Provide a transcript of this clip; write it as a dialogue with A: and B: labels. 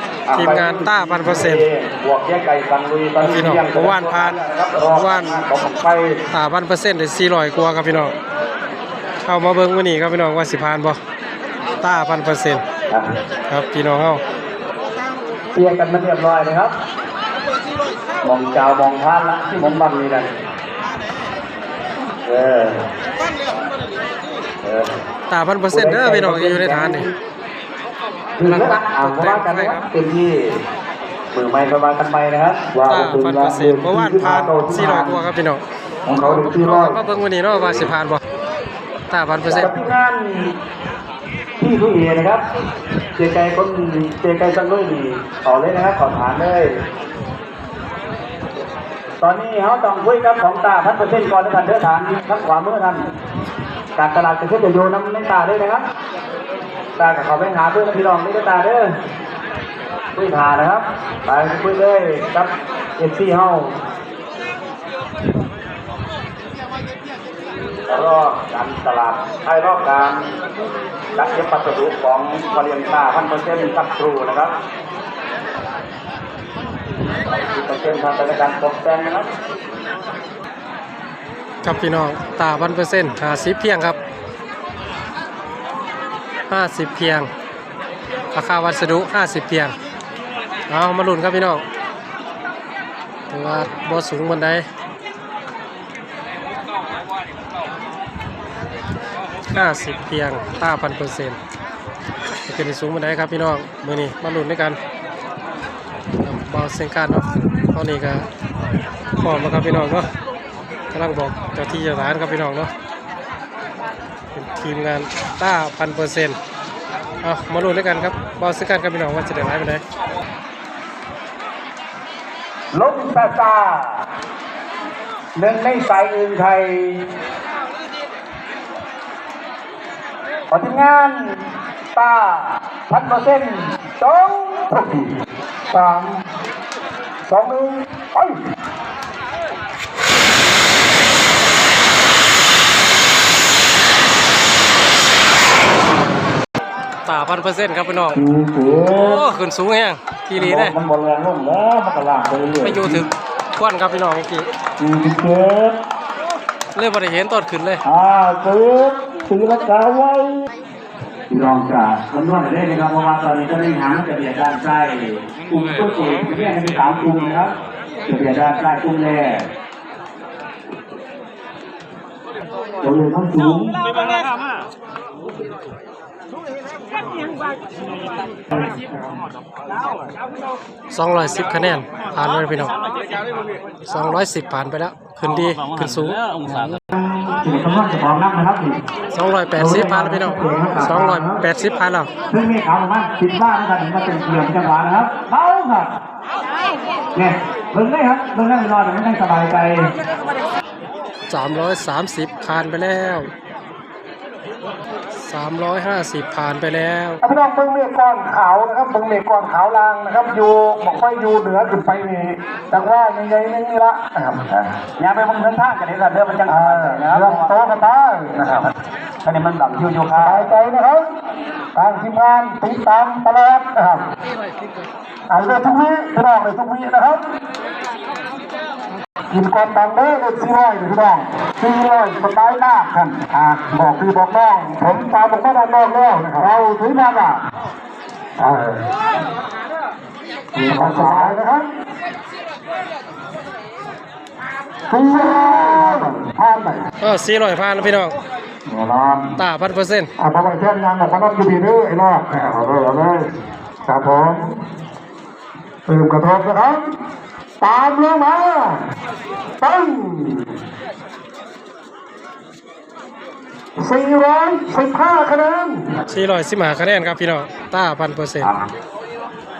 A: ทีมงานต้าพันเปอร์เซ็นต์
B: บวกแยกไก่สังลุยตอน
A: พี่น้องเมื่อวานผ่าน
B: ครับ
A: เมื่อวาน
B: ตกไป
A: ตาพันเปอร์เซ็นต์ได้สี่ร้อยกว่าครับพี่น้องเข้ามาเบิ่งมื้อนี้ครับพี่น้องว่าสิผ่านบ่ตาพันเปอร์เซ็นต์
B: อะ
A: ครับพี่น้องเฮา
B: เตียงกันมาเรียบร้อยนะครับมองเจ้ามองท่านละที่ผมบังนี่นะ เออเออ
A: ตาพันเปอร์เซ็นต์เด้อพี่น้องที่อยู่ในฐานนี่
B: ถึงแล้วนะอ่าเพราะว่ากันนะครับเต็มที่มือไม้ประมาณกันไปนะครับ ว่า
A: ตา
B: ถึง
A: พัน
B: แล้
A: เปอร์เซ็นต์เมื่อวานผ่านสี่ร้อยกว่าครับพี่น้อง
B: ของเขาถึงที่ร้อย
A: มาเบิ่งมื้อนี้เนาะว่าสิผ่านบ่ตาพันเปอร์เซ็น
B: กั
A: ต์
B: บที่งานที่ทุเรียนนะครับเจไก่คนเจไก่สังลุยนี่ขอเลยนะครับขอฐานเลย ตอนนี้เขาต้องคุยกับของตาพันเปอร์เซ็นต์ก่อนนะครับเด้อดฐานทั้งขวามือท่านการตลาดจะขึ้นจะโยนน้ำในตาด้วยนะครับ ตากับเขาไปหาเพื่อนพี่น้องนี่ก็ตาเด้อคุยหานะครับไปคุยเลยกับเอฟซีเฮาแล้วก็การตลาดใต้รอบการรักเย็บปัสดุของบริเวณตาพันเปอร์เซ็นต์สักครูนะครับ ปอร์เซ็นทางการตกแต่งนะครับ
A: ครับพี่น้องตาพันเปอร์เซ็นต์50เพียงครับ50เพียง ราคาวัสดุ50เพียง เอามาลุ้นครับพี่น้องถือว่าบ่สูงบนใด50เพียงตาพันเปอร์เซ็นต์จะเป็นสูงบนใดครับพี่น้องมือนี้มาลุ้นด้วยกัน บเบาเสียงการเนาะตอนนี้ก็พร้อมแล้วครับพี่น้องเนาะกำลังบอกเจ้าที่เจ้าทานครับพี่น้องเนาะเป็นทีมงานต้าพันเปอร์เซ็นต์เอามาลุ้นด้วยกันครับบอสกันครับพี่น้องว่าจะได้ร้ายไปไหน
B: ลมตาตาหนึ่งในสายอื่นไทยขอทีมงานตาพันเปอร์เซ็นต์สองทุกที สามสองหนึ่งไป
A: ตาพันเปอร์เซ็นต์ครับพี่น้อง
B: ดูเสื
A: โอ้ขึ้นสูงแฮงทีนี้เลย
B: มันบอลแรงลงแล้วมันก็ลากไปเรื่อย
A: ไม่อยู่ถึงควันครับพี่น้องเมื่อกี้
B: ดูเสือ
A: เริ่มบริเห็นตอนขึ้นเลย
B: อ่าซื้อซื้อแล้วกาไว้ พี่น้องจ๋าคำนวณได้นะครับเพราะว่าตอนนี้ก็ได้หางจะเบียดด้านใต้กลุ่มตัวเองแยกเป็นสามกลุ่มนะครับจะเบียดด้านใต้กลุ่มแรกตัวเลยต้อง สูง
A: 210คะแนนผ่านไปพี่น้อง210ผ่านไปแล้วขึ้นดีขึ้นสูง
B: ถึงคำนวณจะพร้อมนับนะครับนี่
A: 280ผ่านแล้วพี่น้อง280ผ่านแล้ว
B: ซึ่งมีขาวประมาณสิบบ้านนะครับถึงมาเป็นเกียร์จังหวะนะครับเขาครับเนี่ยเบิ่งได้ครับเบิ่งได้ไปนอนแต่ไม่ได้สบายใจ
A: 330ผ่านไปแล้ว 350ผ่านไปแล้ว
C: พี่น้องเบิ้งเมฆก้อนขาวนะครับเบิ้งเมฆก้อนขาวลางนะครับอยู่บอกไฟอยู่เหนือขึ้นไปนี่จังว่าใหญ่ๆนี่ละนะครับ
B: อย่าไปบังเอิญท่ากันเลยครับเดี๋ยวมันจัง
C: เอ
B: หวะ
C: อ
B: นะครับ
C: เรื่องโตกันตานะครับ
B: อันนี้มันหลังอยู่อยู่
C: สบายใจนะครับทางทีมงานติดตามตลอดนะครับอ่านเรื่องทุกวิพี่น้องเลยทุกวินะครับ กินก่อนตังเด้อเลยสี่ร้อยพี่น้องสี่ร้อยสบายมากครับอ่าบอกพี่บอกน้องผมตามบอกแม่ด้านนอกแล้วนะครับเราถือมาอะเออสบายนะครับสี่ผ่านไป
A: เออ400ผ่านแล้วพี่น้องตาพันเปอร์เซ็นต์
C: อะพอไปเช่นยังบอกว่าต้องอยู่ดีด้วยไอ้รอดเอาเลยเอาเลยครับผมเติมกระทบนะครับ ตามลงมาตึ้งสี่ร้อยสิบห้าคะแนน
A: สี่ร้อยสิบห้าคะแนนครับพี่น้องต้าพันเปอร์เซ็นต์